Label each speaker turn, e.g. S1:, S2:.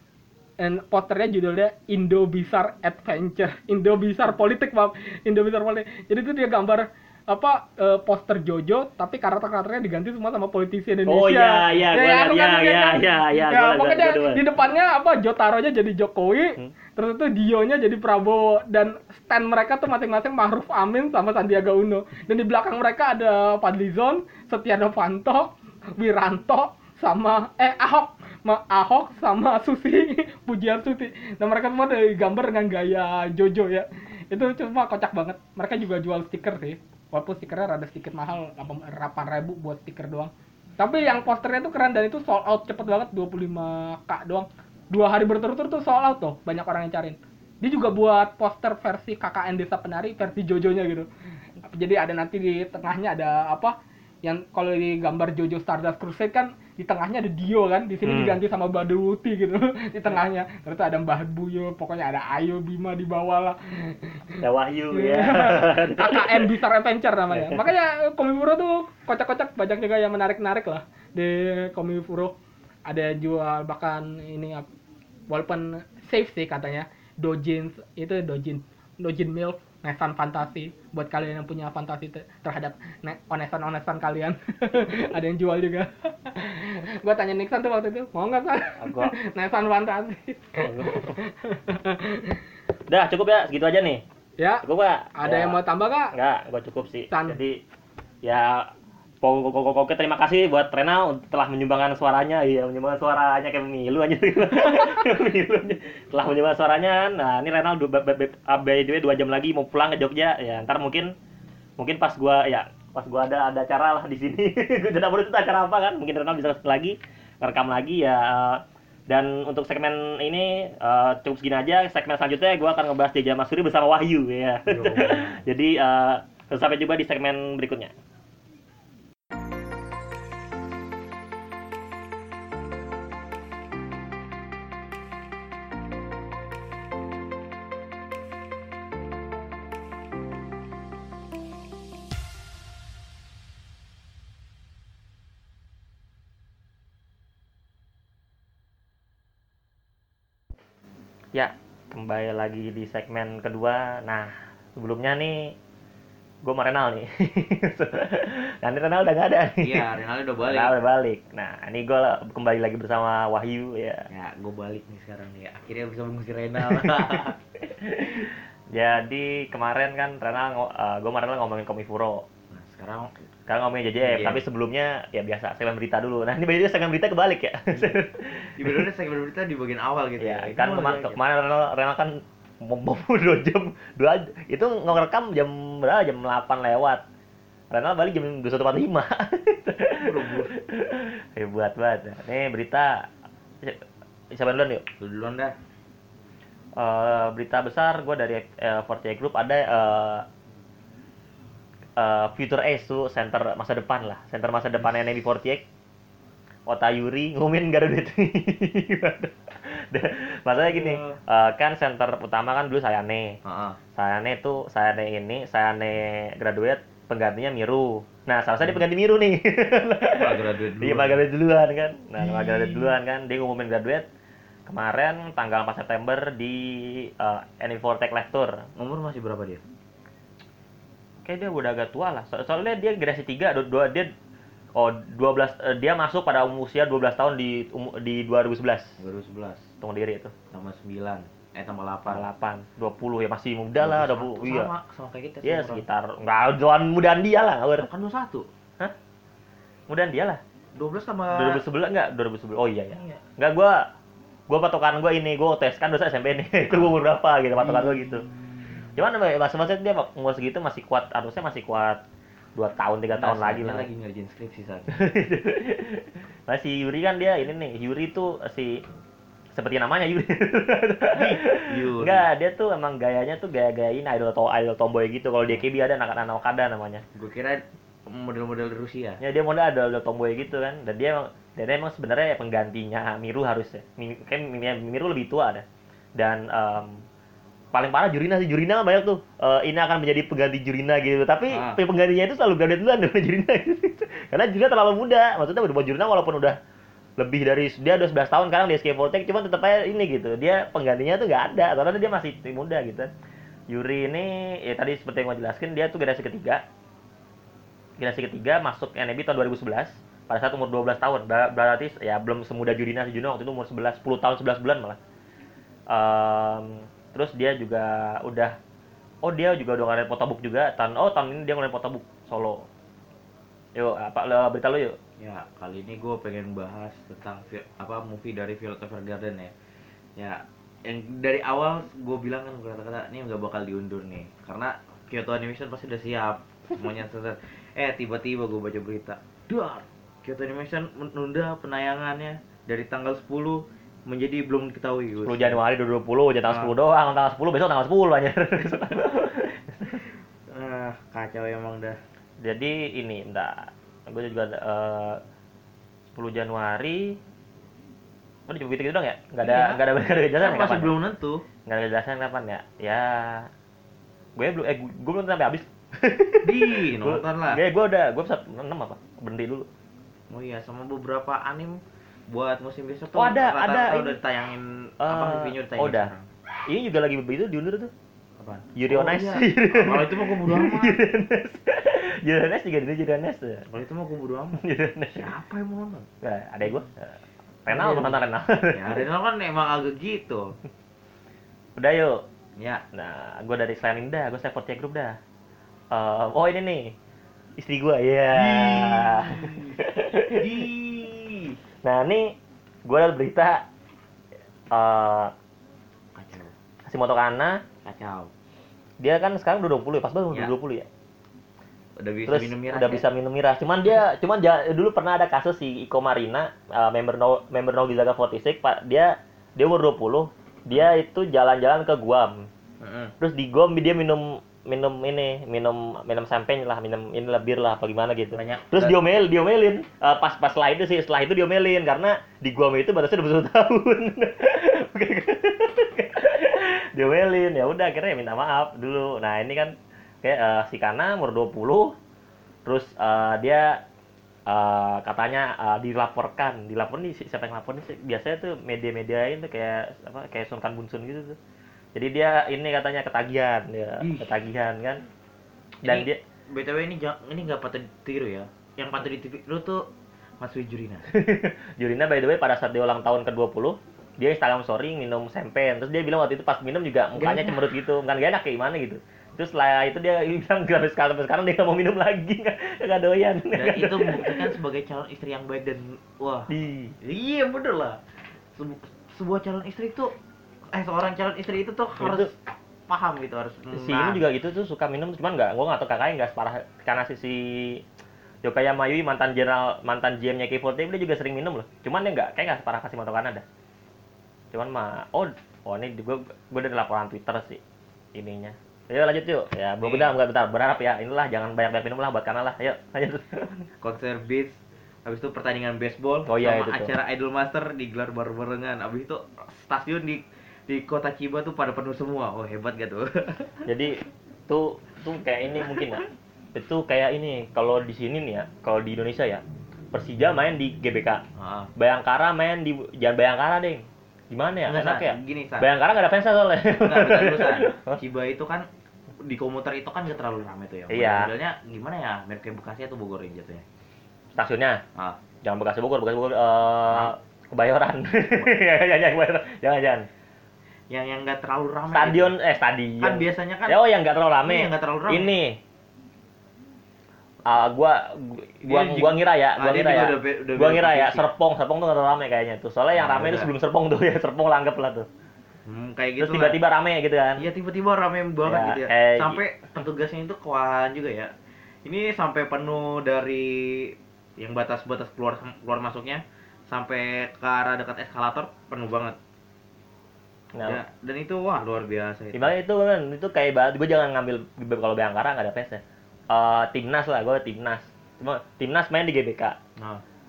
S1: dan posternya judulnya Indo Bizarre Adventure Indo Bizarre Politik maaf Indo Bizarre Politik jadi itu dia gambar apa eh, poster Jojo tapi karakter-karakternya diganti semua sama politisi Indonesia.
S2: Oh, iya, iya, gua liat,
S1: aku
S2: iya,
S1: kan
S2: iya,
S1: kan.
S2: iya, iya,
S1: ya
S2: gua liat,
S1: pokoknya
S2: gua
S1: di depannya apa Jotaronya jadi Jokowi
S2: Hmm.
S1: terus itu Dionya jadi Prabowo dan stand mereka tuh masing-masing Ma'ruf Amin sama Sandiaga Uno. Dan di belakang mereka ada Fadlizon, Setia Novanto, Wiranto sama eh Ahok. Ma, Ahok sama Susi Pujian Susi. Dan mereka semua dari gambar dengan gaya Jojo ya. Itu cuma kocak banget. Mereka juga jual stiker sih walaupun stikernya rada sedikit mahal 8 ribu buat stiker doang. Tapi yang posternya tuh keren dan itu sold out cepet banget 25k doang. Dua hari berturut-turut tuh sold out tuh banyak orang yang cariin. Dia juga buat poster versi KKN Desa Penari versi Jojonya gitu. Jadi ada nanti di tengahnya ada apa yang kalau di gambar Jojo Stardust Crusade kan di tengahnya ada Dio kan di sini
S2: Hmm.
S1: diganti sama Badruti gitu di tengahnya terus ada Mbah Buyo pokoknya ada Ayo Bima di bawah lah
S2: Ya Wahyu
S1: Iya.
S2: ya.
S1: KKN Bizarre Adventure namanya. Makanya Komifuro tuh kocak-kocak banyak juga yang menarik-menarik lah di Komifuro. Ada jual bahkan ini walaupun safe sih katanya Dojin itu Dojin Dojin Milk Nesan Fantasi buat kalian yang punya fantasi te- terhadap ne- onesan-onesan kalian ada yang jual juga gua tanya Nixon tuh waktu itu mau nggak kan Nesan Fantasi
S2: Udah cukup ya segitu aja nih.
S1: ya
S2: Cukup gak?
S1: ada
S2: Ya.
S1: yang mau tambah kak
S2: Enggak, gua cukup sih.
S1: San.
S2: Jadi ya pokok pokok pokoknya terima kasih buat Renal telah menyumbangkan suaranya, iya menyumbangkan suaranya kayak pemilu aja. pemilu aja. Telah menyumbangkan suaranya. Nah, ini Renal dua, by, the way, dua jam lagi mau pulang ke Jogja. Ya, ntar mungkin mungkin pas gua ya pas gua ada ada acara lah di sini. Gua tidak tahu itu acara apa kan. Mungkin Renal bisa lagi rekam lagi ya dan untuk segmen ini eh, cukup segini aja. Segmen selanjutnya gua akan ngebahas Jaja Masuri bersama Wahyu ya.
S3: Yo.
S2: Jadi eh, sampai jumpa di segmen berikutnya. Ya, kembali lagi di segmen kedua. Nah, sebelumnya nih gue sama Renal nih. Nanti Renal udah gak ada nih.
S4: Iya, Renaldo udah balik.
S2: Renal udah balik. Nah, ini gue kembali lagi bersama Wahyu ya.
S4: Ya, gue balik nih sekarang nih. Akhirnya bisa mengusir Renal.
S2: Jadi kemarin kan Renal, gue sama Renal ngomongin Komifuro.
S4: nah, sekarang
S2: Sekarang ngomongin JJF,
S4: Iya.
S2: tapi sebelumnya ya biasa segmen berita dulu. Nah, ini beda segmen berita kebalik ya.
S4: di benernya segmen berita di bagian awal gitu
S2: ya,
S4: ya.
S2: kan
S4: Itu
S2: kema-
S4: mulai aja.
S2: kemarin Renal, Renal kan mau dua jam, dua itu ngerekam jam berapa? Jam 8 lewat. Renal balik jam 21.45.
S4: Buru-buru.
S2: Hebat banget. Nih berita siapa duluan yuk?
S4: Lu duluan dah.
S2: Eh, berita besar gue dari uh, 48 Group ada eh, eh, Future Ace tuh center masa depan lah center masa depannya NB48 Otayuri ngumumin gak ada duit masalahnya gini eh, kan center utama kan dulu Sayane
S4: Heeh.
S2: Sayane tuh Sayane ini Sayane graduate penggantinya Miru Nah, seharusnya dia pengganti Miru nih.
S4: Pak graduate dulu.
S2: Dia Pak graduate duluan kan. Nah, Pak graduate duluan kan. Dia ngumumin graduate kemarin tanggal 4 September di uh, NV4 Tech Lecture.
S4: Umur masih berapa dia?
S2: Kayak dia udah agak tua lah. So- soalnya dia generasi 3, dua, dua dia oh 12 eh, dia masuk pada umur usia 12 tahun di umu- di 2011.
S4: 2011
S2: Tunggu diri itu.
S4: tambah 9 eh tambah 8
S2: 8, 20 ya masih muda lah, 20 iya.
S4: sama sama kayak kita
S2: Iya, sekitar enggak jalan mudaan dia lah,
S4: kan 21
S2: Hah? Mudaan dia lah.
S4: 12 sama
S2: 2011 enggak? 2011. Oh iya ya.
S4: Iya.
S2: Enggak gua gua patokan gua ini, gua tes kan dosa SMP nih. itu gua umur berapa gitu patokan gua gitu. Cuman masa-masa dia umur segitu masih kuat, harusnya masih kuat 2 tahun, 3 tahun
S4: Nah,
S2: lagi
S4: dia
S2: lah.
S4: lagi ngerjain skripsi saat
S2: Masih Yuri kan dia ini nih, Yuri tuh si seperti namanya Yuri.
S4: Yuri.
S2: Enggak, dia tuh emang gayanya tuh gaya-gayain idol to idol tomboy gitu. Kalau di AKB ada anak anak Okada namanya.
S4: gue kira model-model Rusia
S2: Ya dia model ada ada tomboy gitu kan. Dan dia emang dan dia emang sebenarnya penggantinya Miru harusnya. Mi- Miru lebih tua ada. Dan em, paling parah Jurina sih Jurina kan banyak tuh. Eh, ini akan menjadi pengganti Jurina gitu. Tapi
S4: Ah.
S2: penggantinya itu selalu graduate duluan dengan Jurina. Karena Jurina terlalu muda. Maksudnya buat Jurina walaupun udah lebih dari dia udah 11 tahun sekarang di SK Voltec cuman tetap aja ini gitu. Dia penggantinya tuh nggak ada karena dia masih muda gitu. Yuri ini ya tadi seperti yang gue jelaskan dia tuh generasi ketiga generasi ketiga masuk NEB tahun 2011 pada saat umur 12 tahun Ber- berarti ya belum semuda Jurina si Juno waktu itu umur 11 10 tahun 11 bulan malah Em, terus dia juga udah oh dia juga udah ngelain photobook juga tahun oh tahun ini dia ngelain photobook solo. Yuk apa lo berita lo yuk.
S4: Ya kali ini gue pengen bahas tentang apa movie dari Violet Evergarden ya. Ya yang dari awal gue bilang kan kata-kata ini nggak bakal diundur nih. Karena Kyoto Animation pasti udah siap semuanya selesai. Eh tiba-tiba gue baca berita dar Kyoto Animation menunda penayangannya dari tanggal 10 menjadi belum diketahui
S2: 10 Januari 2020 jadi tanggal 10 doang tanggal 10 besok tanggal 10 aja
S4: ah kacau emang dah
S2: jadi ini enggak gue juga eh, 10 Januari Oh, cuma gitu, gitu dong ya? Nggak ada,
S4: Iya.
S2: nggak ada, nggak ada kejelasan ya
S4: masih belum nentu
S2: Nggak ada kejelasan kapan ya? Ya, gue belum, eh gue belum sampai habis.
S4: di nonton lah
S2: Gue, gue udah, gue episode 6 apa? Berhenti dulu.
S4: Oh iya, sama beberapa anim buat musim besok
S2: Oh, ada,
S4: rata-rata
S2: ada
S4: udah ditayangin apa
S2: Eh,
S4: reviewnya ditayangin
S2: oh, udah.
S4: sekarang.
S2: Ini juga lagi begitu diundur tuh.
S4: Apaan?
S2: Yuri on Ice.
S4: iya. Kalau itu mah gue bodo amat.
S2: Yuri on Ice. Juga itu Yuri on Ice tuh.
S4: Kalau itu mah gue bodo amat.
S2: Yuri on Ice.
S4: Siapa yang mau nonton?
S2: Nah, ada gue. Renal, gue nonton Renal.
S4: ya, Renal kan emang agak gitu.
S2: Udah yuk.
S4: Ya,
S2: Nah, gue dari Slamming dah, gue Seventy Group dah. Eh, oh ini nih, istri gue, ya.
S4: di
S2: nah ini gue ada berita eh
S4: kacau,
S2: Hashimoto Kana,
S4: kacau.
S2: dia kan sekarang udah 20 ya, pas banget
S4: Ya.
S2: udah 20 ya.
S4: Udah bisa
S2: Terus
S4: minum miras.
S2: udah
S4: ya?
S2: bisa minum miras. Cuman dia, cuman ja- dulu pernah ada kasus si Iko Marina, eh, member no, member Nogizaga 46, Pak, dia dia umur 20, dia itu jalan-jalan ke Guam.
S4: Heeh.
S2: Terus di Guam dia minum minum ini, minum minum champagne lah, minum ini lah bir lah apa gimana gitu.
S4: Banyak.
S2: Terus diomel, diomelin. Eh, pas pas setelah itu sih, setelah itu diomelin karena di Guam itu batasnya 21 tahun. diomelin, ya udah akhirnya minta maaf dulu. Nah, ini kan kayak eh, si Kana umur 20 terus eh, dia eh, katanya eh, dilaporkan, dilaporkan nih siapa yang laporin sih? Biasanya tuh media-mediain tuh kayak apa kayak Sun Kan Bunsun gitu tuh. Jadi dia ini katanya ketagihan, ya,
S4: Ih.
S2: ketagihan kan. Dan
S4: Ini-
S2: dia
S4: BTW ini ini nggak patut ditiru ya. Yang patut ditiru tuh Mas Wijurina.
S2: Jurina by the way pada saat dia ulang tahun ke-20 dia Instagram story minum champagne terus dia bilang waktu itu pas minum juga mukanya cemberut gitu bukan gak enak kayak gimana gitu terus setelah itu dia bilang gak sekarang sampai sekarang dia gak mau minum lagi nggak nggak doyan
S4: Dan itu membuktikan sebagai calon istri yang baik dan wah. Iya bener lah. Sebu- sebuah calon istri itu eh seorang calon istri itu tuh harus paham gitu harus.
S2: si ini juga gitu tuh suka minum cuman nggak gua nggak tahu kakaknya nggak separah karena si si Yokaya Mayui mantan general mantan GM-nya K48 dia juga sering minum loh cuman dia nggak kayak nggak separah kasih motor Kanada cuman mah oh oh ini gue gue dari laporan Twitter sih ininya Ayo lanjut yuk. Ya, belum bentar, bentar, bentar. Berharap ya. Inilah jangan banyak-banyak minum lah buat Kana lah. Ayo, lanjut.
S4: konser beats habis itu pertandingan baseball
S2: Oh iya,
S4: sama
S2: itu tuh.
S4: acara Idol Master digelar bareng-barengan habis itu stasiun di di kota Chiba tuh pada penuh semua oh hebat gak tuh
S2: Jadi tuh tuh kayak ini mungkin ya. itu kayak ini kalau di sini nih ya kalau di Indonesia ya Persija main di GBK
S4: Ah.
S2: Bayangkara main di jangan Bayangkara deh gimana ya
S4: Enggak,
S2: enak
S4: San.
S2: ya
S4: Gini, San.
S2: Bayangkara nggak ada fansnya soalnya
S4: Enggak? Ciba itu kan di komuter itu kan gak terlalu ramai tuh ya.
S2: Iya.
S4: Modelnya gimana ya? Mirip kayak Bekasi atau Bogor jatuhnya.
S2: stasiunnya
S4: Ah.
S2: jangan Bekasi Bogor Bekasi Bogor eh Kebayoran jangan jangan Kebayoran. jangan jangan
S4: Yang yang gak terlalu ramai.
S2: stadion
S4: gitu.
S2: eh stadion
S4: Kan biasanya kan
S2: ya, oh yang nggak terlalu rame
S4: Iya, nggak terlalu rame.
S2: ini Ah, gua gua
S4: Iya,
S2: gua ngira ya,
S4: ah,
S2: gua
S4: dia
S2: ngira ya.
S4: udah be- udah
S2: Gua ngira ya. Serpong, Serpong tuh nggak terlalu rame kayaknya tuh. Soalnya yang
S4: Nah,
S2: rame itu sebelum Serpong tuh ya, Serpong langgep lah tuh.
S4: Hmm, kayak gitu.
S2: Terus tiba-tiba rame gitu kan.
S4: Iya tiba-tiba rame banget
S2: Ya,
S4: gitu ya.
S2: kayak-
S4: Sampai petugasnya itu kewalahan juga ya. Ini sampai penuh dari yang batas-batas keluar keluar masuknya sampai ke arah dekat eskalator penuh banget.
S2: Nah,
S4: Ya, dan itu wah luar biasa itu.
S2: Gimana itu kan itu kayak banget gue jangan ngambil kalau Bayangkara nggak ada fans ya. Eh, timnas lah, gue timnas. Cuma timnas main di GBK.
S4: Nah,